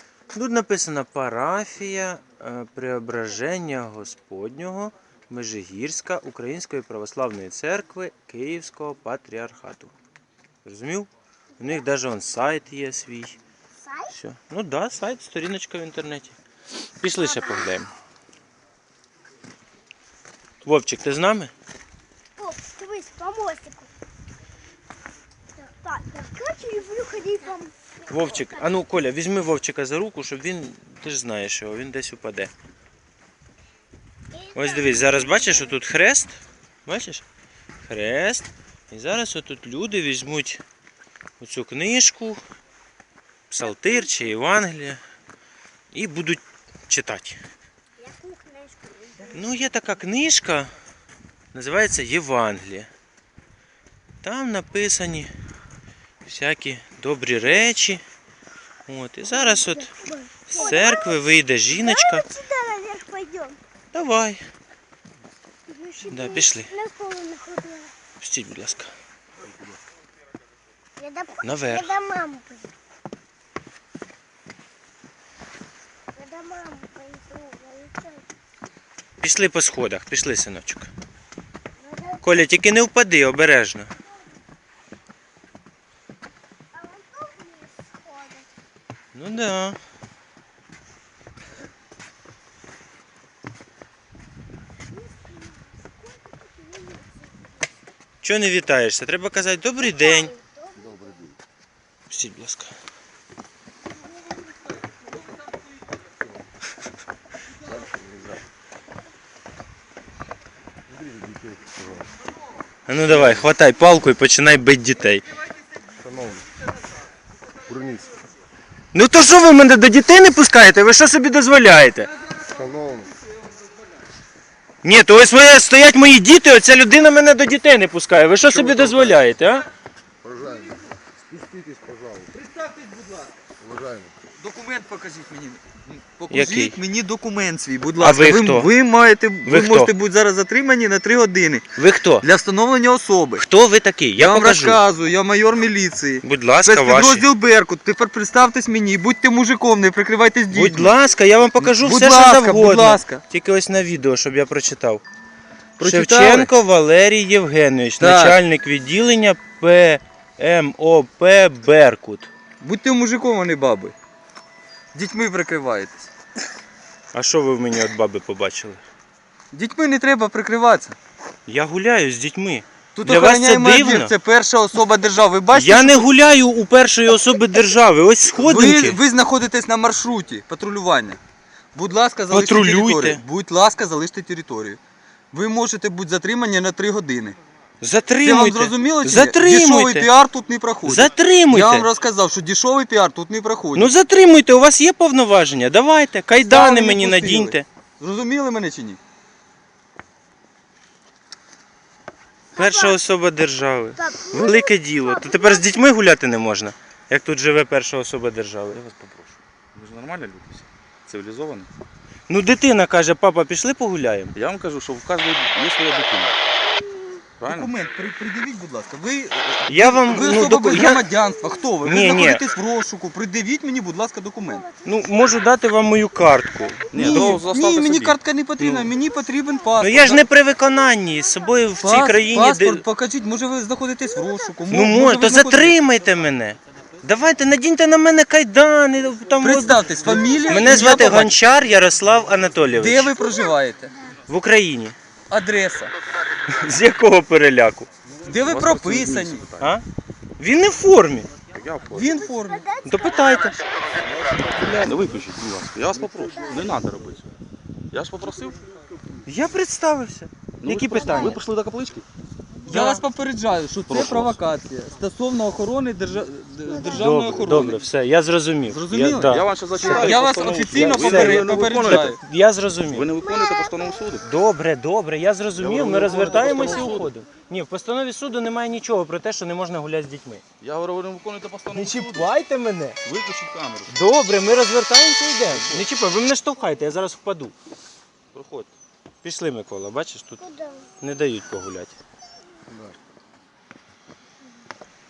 Тут написано парафія е, Преображення Господнього Межигірська Української православної церкви Київського патріархату. Розумів? У них навіть он сайт є свій. Сайт? Все. Ну так, да, сайт, сторіночка в інтернеті. Пішли ще поглядаємо. Вовчик, ти з нами? О, дивись, по мостику. Так, так, я хочу люблю ходити по Вовчик, а ну Коля, візьми Вовчика за руку, щоб він, ти ж знаєш його, він десь упаде. Ось дивись, зараз бачиш, що тут хрест. Бачиш? Хрест. І зараз отут люди візьмуть оцю книжку, Псалтир чи Євангелія і будуть читати. Яку книжку? Ну, є така книжка, називається Євангеліє. Там написані всякі добрі речі. От, І зараз от з церкви вийде жіночка. Давай. Ну, да, пішли. Пустіть, будь ласка. Наверх. Я до маму пойду. Я до маму пойду. Пішли по сходах, пішли, синочок. Ну, Коля, тільки не впади обережно. Да. Чого не вітаєшся? Треба казати добрий день. Добрый день. Пустіть, будь ласка. Ну давай, хватай палку і починай бити дітей. Ну то що ви мене до дітей не пускаєте? Ви що собі дозволяєте? Ні, то ось моє стоять мої діти, оця людина мене до дітей не пускає. Ви що собі дозволяєте, а? уважаємо. Спуститесь, пожалуйста. Представтесь, будь ласка. Уважаємо. Документ покажіть мені. Який? Мені документ свій, будь А ласка. ви хто? ви маєте ви, хто? можете бути зараз затримані на 3 години Ви хто? для встановлення особи. Хто ви такий? Я, Я, вам покажу. розказую, я майор міліції. Будь ласка, ваші. Спецпідрозділ Беркут. Тепер представтесь мені, будьте мужиком, не прикривайтесь дітьми. Будь ласка, я вам покажу Будь все, ласка, що завгодно. будь ласка. Тільки ось на відео, щоб я прочитав. Прочитали? Шевченко Валерій Євгенович, Так. начальник відділення ПМОП Беркут. Будьте мужиком, а не баби. Дітьми прикриваєтесь. А що ви в мені від баби побачили? Дітьми не треба прикриватися. Я гуляю з дітьми. Тут Для вас це охороняємо дивно? об'єкт, це перша особа держави. Ви бачите, Я не гуляю у першої особи держави. Ось сходинки. Ви, ви знаходитесь на маршруті патрулювання. Будь ласка, залиште Патрулюйте. територію. Будь ласка, залиште територію. Ви можете бути затримані на 3 години. Це вам Затримуйте. зрозуміло чи ні? Дешевий Затримуйте. піар тут не проходить. Затримуйте. Я вам розказав, що дешевий піар тут не проходить. Ну затримуйте, у вас є повноваження. Давайте, кайдани Ставлю, мені пустили. надіньте. Зрозуміли мене чи ні? Перша особа держави. Велике діло. То тепер з дітьми гуляти не можна, як тут живе перша особа держави. Я вас попрошу. Ви ж нормально люди всі? Цивілізовані? Ну дитина каже, папа, пішли погуляємо. Я вам кажу, що в кожного є своя дитина. Правильно? Документ, при, придивіть, будь ласка. Ви, Я вам ви ну, особа доку- громадянства. Хто ви? Ні, ви ні. знаходитесь в розшуку. Придивіть мені, будь ласка, документ. ну, можу дати вам мою картку. Ні, ні, ні, мені собі. картка не потрібна, Ну. мені потрібен паспорт. Ну я ж не при виконанні з собою в цій країні. Паспорт Де... покажіть, може ви знаходитесь в розшуку. Ну мо- може, то затримайте мене. Давайте, надіньте на мене кайдани. Там, Представтесь, фамілія. Мене звати. Гончар Ярослав Анатолійович. Де ви проживаєте? В Україні. Адреса. З якого переляку? Де ви прописані? А? Він не в формі. Він в формі. То питайте. Не виключіть, будь ласка. Я вас попрошу. Не треба робити. Я ж попросив. Я представився. Ну, Які ви питання? Ви прийшли до каплички? Я вас попереджаю, що це провокація стосовно охорони держа... державної Добре, охорони. добре, все, я зрозумів. Зрозуміло? Я, да. Я вам ще зачитаю. Я вас постанову офіційно суду. Ви поперед- не- ви не попереджаю. виконуєте- Я зрозумів. Ви не виконуєте постанову суду? Добре, добре, я зрозумів. Я Ми розвертаємося і уходимо. Ні, в постанові суду немає нічого про те, що не можна гуляти з дітьми. Я говорю, ви не виконуєте постанову Не суду. чіпайте мене. Виключіть камеру. Добре, ми розвертаємося і йдемо. Не чіпай, ви мене штовхайте, я зараз впаду. Проходьте. Пішли, Микола, бачиш, тут не дають погуляти.